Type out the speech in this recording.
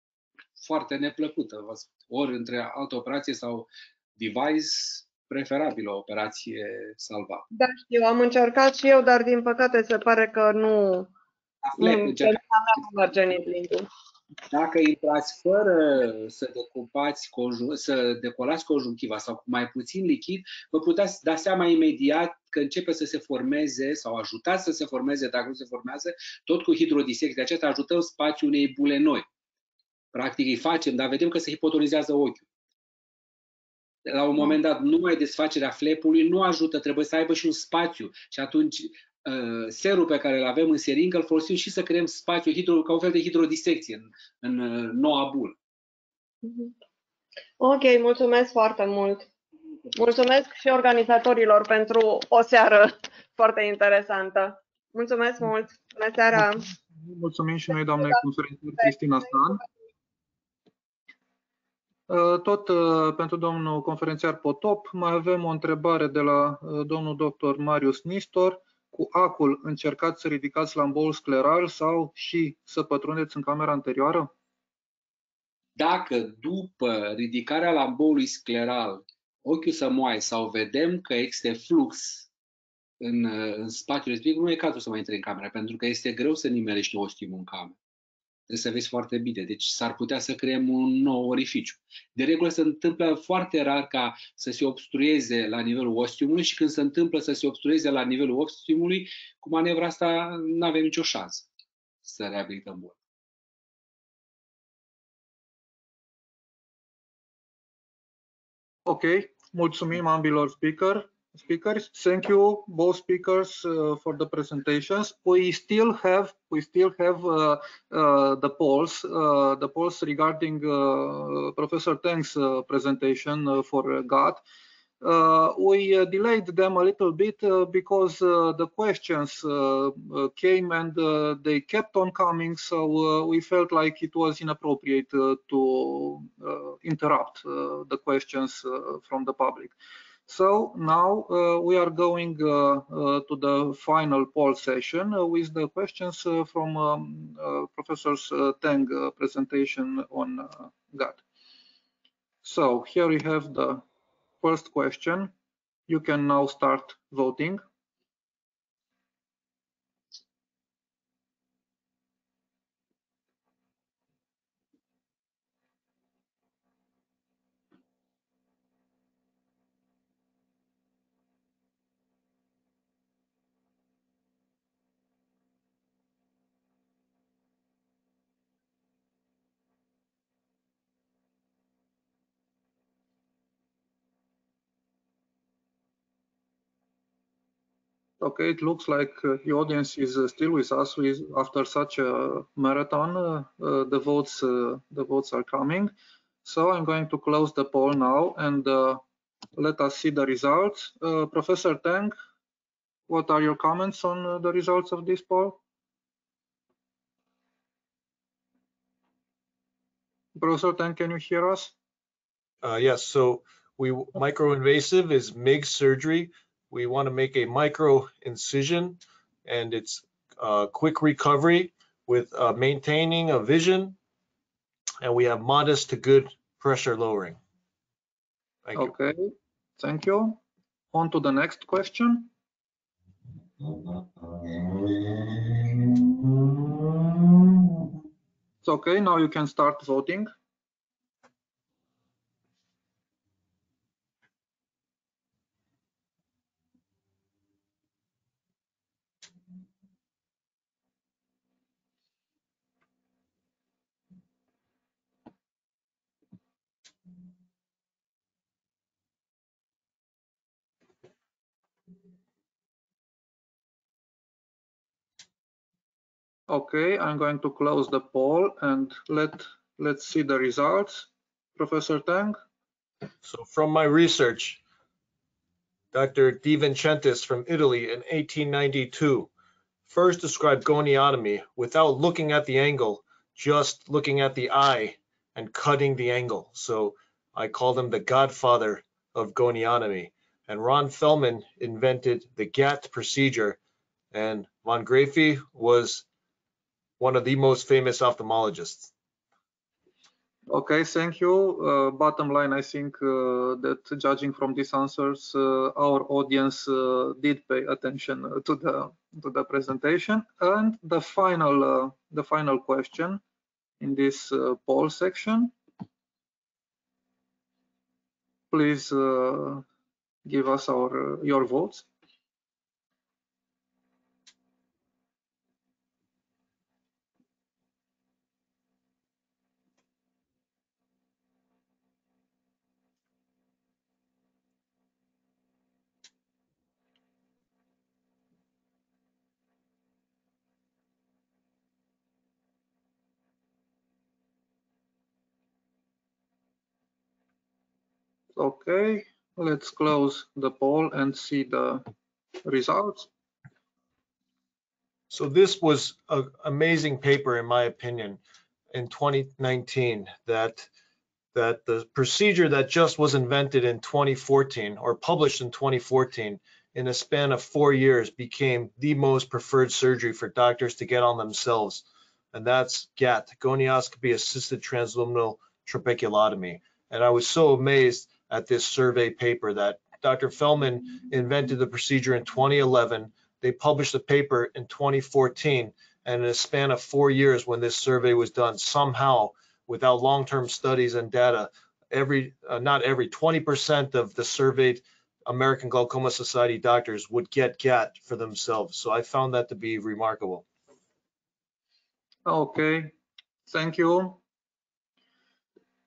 foarte neplăcută, ori între altă operație sau device, preferabil o operație salvată. Da, știu, am încercat și eu, dar din păcate se pare că nu, Mm, Dacă intrați fără să decupați, să decolați conjunctiva sau cu mai puțin lichid, vă puteți da seama imediat că începe să se formeze sau ajutați să se formeze, dacă nu se formează, tot cu hidrodisecție. Aceasta ajutăm spațiul unei bule noi. Practic îi facem, dar vedem că se hipotonizează ochiul. La un moment dat, numai desfacerea flepului nu ajută, trebuie să aibă și un spațiu. Și atunci Uh, serul pe care îl avem în seringă îl folosim și să creăm spațiu hidro, ca un fel de hidrodisecție în, în uh, noua bulă. Mhm. Ok, mulțumesc foarte mult. Mulțumesc și organizatorilor pentru o seară foarte interesantă. Mulțumesc mult! Bună seara! Mulțumim și noi, doamne conferențiar Cristina Stan. Uh, tot pentru domnul conferențiar Potop, mai avem o întrebare de la domnul doctor Marius Nistor cu acul încercați să ridicați lamboul scleral sau și să pătrundeți în camera anterioară? Dacă după ridicarea lamboului scleral ochiul să moaie sau vedem că este flux în, în spațiul respectiv, nu e cazul să mai intre în cameră, pentru că este greu să nimerești ostimul în cameră. Trebuie să vezi foarte bine. Deci s-ar putea să creăm un nou orificiu. De regulă se întâmplă foarte rar ca să se obstrueze la nivelul ostiumului și când se întâmplă să se obstrueze la nivelul ostiumului, cu manevra asta nu avem nicio șansă să reabilităm bun. Ok, mulțumim ambilor speaker speakers. Thank you, both speakers, uh, for the presentations. We still have we still have uh, uh, the polls uh, the polls regarding uh, Professor Tang's uh, presentation uh, for uh, GATT. Uh, we delayed them a little bit because the questions came and they kept on coming, so we felt like it was inappropriate to interrupt the questions from the public. So now uh, we are going uh, uh, to the final poll session with the questions from um, Professor Teng presentation on GATT. So here we have the first question. You can now start voting. Okay, it looks like uh, the audience is uh, still with us with, after such a marathon. Uh, uh the votes, uh, the votes are coming. So I'm going to close the poll now and uh, let us see the results. Professor Tang, what are your comments on the results of this poll? Professor Tang, can you hear us? yes. So we microinvasive is MIG surgery we want to make a micro incision and it's uh, quick recovery with uh, maintaining a vision and we have modest to good pressure lowering. Thank okay, thank you. On to the next question. It's okay, now you can start voting. Okay, I'm going to close the poll and let, let's see the results. Professor Tang? So from my research, Dr. De Vincentis from Italy in 1892 first described goniotomy without looking at the angle, just looking at the eye and cutting the angle. So I call him the godfather of goniotomy. And Ron Fellman invented the GATT procedure and von Graefe was one of the most famous ophthalmologists. Okay, thank you. Uh, bottom line, I think uh, that judging from these answers, uh, our audience uh, did pay attention to the to the presentation. And the final uh, the final question in this uh, poll section. Please give us our your votes. Okay, let's close the poll and see the results. So this was an amazing paper, in my opinion, in 2019 that that the procedure that just was invented in 2014 or published in 2014 in a span of four years became the most preferred surgery for doctors to get on themselves. And that's GAT, gonioscopy assisted transluminal trabeculotomy. And I was so amazed at this survey paper that Dr. Fellman invented the procedure in 2011. They published the paper in 2014, and in a span of four years, when this survey was done, somehow, without long-term studies and data, every uh, not every 20% of the surveyed American Glaucoma Society doctors would get GATT for themselves. So I found that to be remarkable. Okay, thank you.